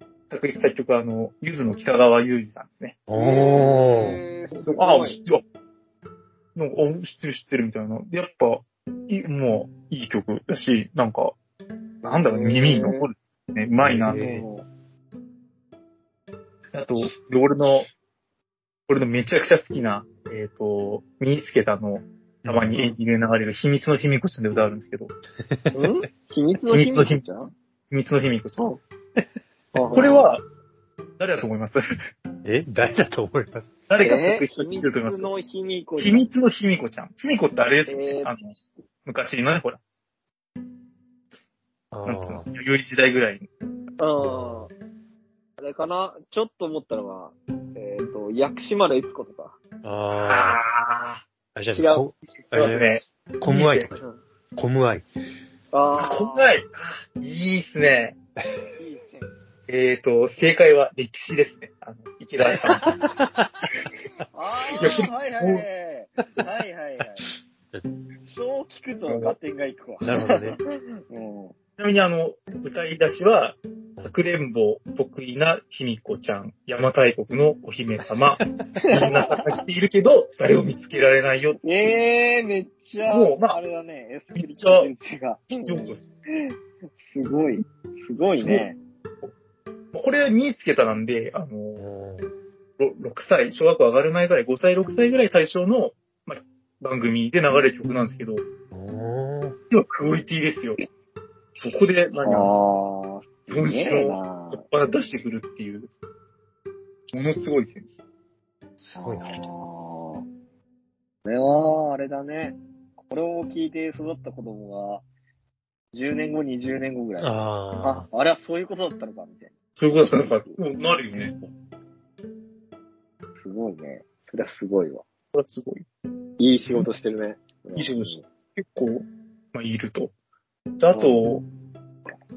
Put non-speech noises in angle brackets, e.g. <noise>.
作詞作曲はあの、ゆずの北川裕二さんですね。おー。へーすあごあ、い知ってる。なんか、あ知ってる知ってるみたいな。で、やっぱ、いいもう、いい曲だし、なんか、なんだろう、耳に残る。ね、うまいなと。へあと、で俺の、俺のめちゃくちゃ好きな、えっ、と、身につけたの、たまにエンディングで流れる秘密のひみこちゃんで歌あるんですけど、うん秘密の秘密ちゃん秘密のひみこちゃん。うんこれ、は、誰だと思いますえ、誰だと思います誰がえ作ー詞作曲してると思います、の卑弥呼秘密のひみこちゃん。ひみこってあれですよねえ。ーあの、昔のね、ほら、あなんつうのあ。、有利時代ぐらいに。ああれかなちょっと思ったのは、えっ、と、薬師丸いつことか。ああ。ああれじゃ違うないこー、そうでコムアイとうか、んコムアイ。すね。ああ。今回、あいいっすね。いい線えっ、と、正解は歴史ですね。あの、池田さん。あいやあ、はいはいはい。はいはいはい。そう聞くと合点がいくわ。なるほどね。うんちなみにあの、歌い出しは、かくれんぼ得意なひみこちゃん、邪馬台国のお姫様、みんな探しているけ <laughs> ど、誰も見つけられないよ。ええめっちゃ、もうまああれだね、エスクめリっちゃプトが。上手です。すごい、すごいね。もうこれにつけたなんで、あの、うろん6歳、小学校上がる前ぐらい、5歳、6歳ぐらい対象の、まあ、番組で流れる曲なんですけど、おーではクオリティですよ。そこで、あ何か、あ、す文げ章えな突っ張出してくるっていう、ものすごいセンス。すごいなあー。これは、あれだね。これを聞いて育った子供が、10年後、20年後ぐらい。あああれはそういうことだったのか、みたいそういうことだったのか、もうなるよな。ね。すごいね。それはすごいわ。これはすごい。いい仕事してるね。 <laughs> いい仕事して結構、まあ、いると。であと、